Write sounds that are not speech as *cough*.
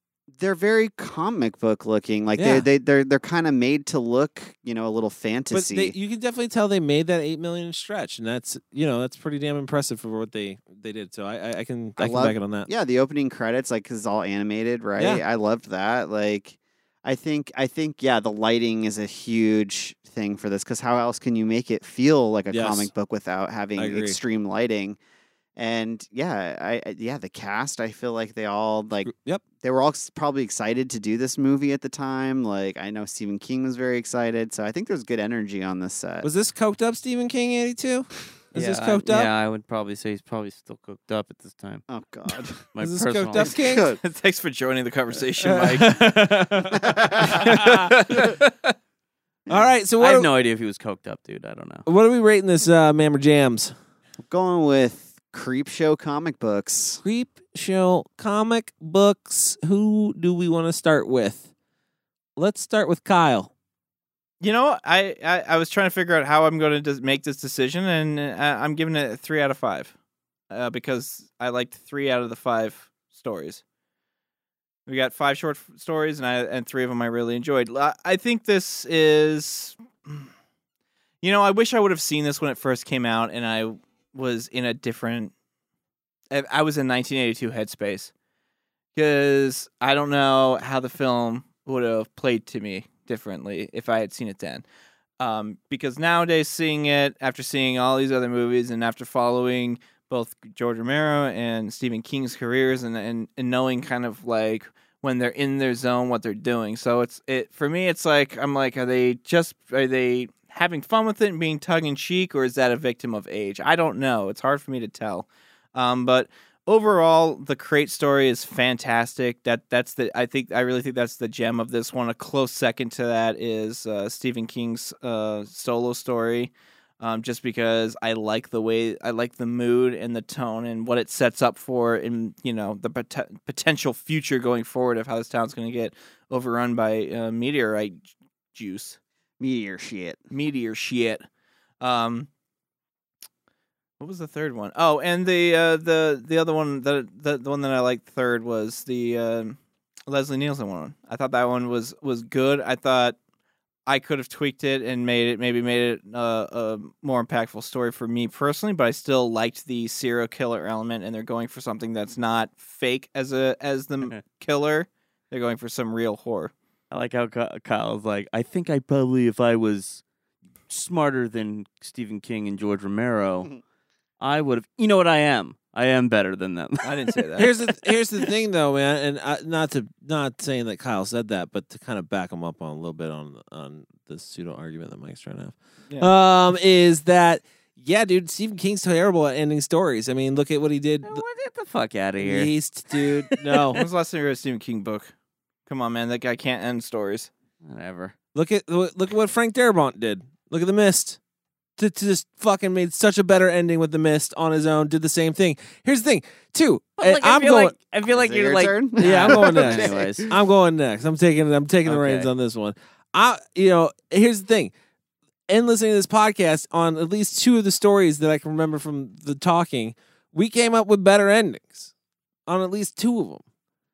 they're very comic book looking. Like Yeah. they they they're they're kind of made to look, you know, a little But fantasy. they, you can definitely tell they made that eight million stretch, and that's you know that's pretty damn impressive for what they they did. So I I, I can I, can love- back it on that. Yeah, the opening credits like is all animated, right? Yeah. I loved that. Like I think I think yeah, the lighting is a huge thing for this cuz how else can you make it feel like a Yes. comic book without having I agree. extreme lighting? And yeah, I I- yeah, the cast, I feel like they all like Yep. they were all s- probably excited to do this movie at the time. Like I know Stephen King was very excited, so I think there's good energy on this set. Was this coked up Stephen King eighty two? Is this Yeah, I- coked up? Yeah, I would probably say he's probably still cooked up at this time. *laughs* Oh God, My Is this personal- coked up, *laughs* King? *laughs* Good. Thanks for joining the conversation, Mike. All right, so what I do- have no idea if he was coked up, dude. I don't know. What are we rating this uh, Mammer Jams? Going with Creep Show comic books. Creep Show comic books. Who do we want to start with? Let's start with Kyle. You know, I, I I was trying to figure out how I'm going to make this decision, and uh, I'm giving it a three out of five uh, because I liked three out of the five stories. We got five short f- stories, and I and three of them I really enjoyed. L- I think this is, *clears throat* you know, I wish I would have seen this when it first came out, and I was in a different. I I was in 1982 headspace because I don't know how the film would have played to me differently if I had seen it then. Um, because nowadays, seeing it after seeing all these other movies and after following both George Romero and Stephen King's careers and, and, and knowing kind of like when they're in their zone what they're doing. So it's it for me it's like I'm like are they just are they having fun with it and being tongue in cheek or is that a victim of age? I don't know. It's hard for me to tell. Um, but overall, the crate story is fantastic. That that's the I think I really think that's the gem of this one. A close second to that is uh, Stephen King's uh, solo story. Um, just because I like the way I like the mood and the tone and what it sets up for, in you know the pot- potential future going forward of how this town's going to get overrun by uh, meteorite ju- juice, meteor shit, meteor shit. Um, what was the third one? Oh, and the uh, the the other one that the, the one that I liked third was the uh, Leslie Nielsen one. I thought that one was was good. I thought I could have tweaked it and made it maybe made it uh, a more impactful story for me personally, but I still liked the serial killer element, and they're going for something that's not fake as a as the killer. They're going for some real horror. I like how Ky- Kyle's like, I think I probably, if I was smarter than Stephen King and George Romero, I would have. You know what I am? I am better than them. *laughs* I didn't say that. Here's the here's the thing though, man, and I, not to not saying that Kyle said that, but to kind of back him up on a little bit on on the pseudo argument that Mike's trying to have. Um, is that yeah, dude? Stephen King's terrible at ending stories. I mean, look at what he did. Get the fuck out of here. Yeast, dude. No, When's the last time you read a Stephen King book? Come on, man, that guy can't end stories. Whatever. Look at look at what Frank Darabont did. Look at the mist. To, to just fucking made such a better ending with the mist on his own. Did the same thing. Here's the thing, too. But, like, I am feel going. like- I feel like Is it you're your like- *laughs* turn? yeah, I'm going Okay. next. Anyways. *laughs* I'm going next. I'm taking. I'm taking the reins Okay. on this one. I, you know, here's the thing. In listening to this podcast, on at least two of the stories that I can remember from the talking, we came up with better endings on at least two of them.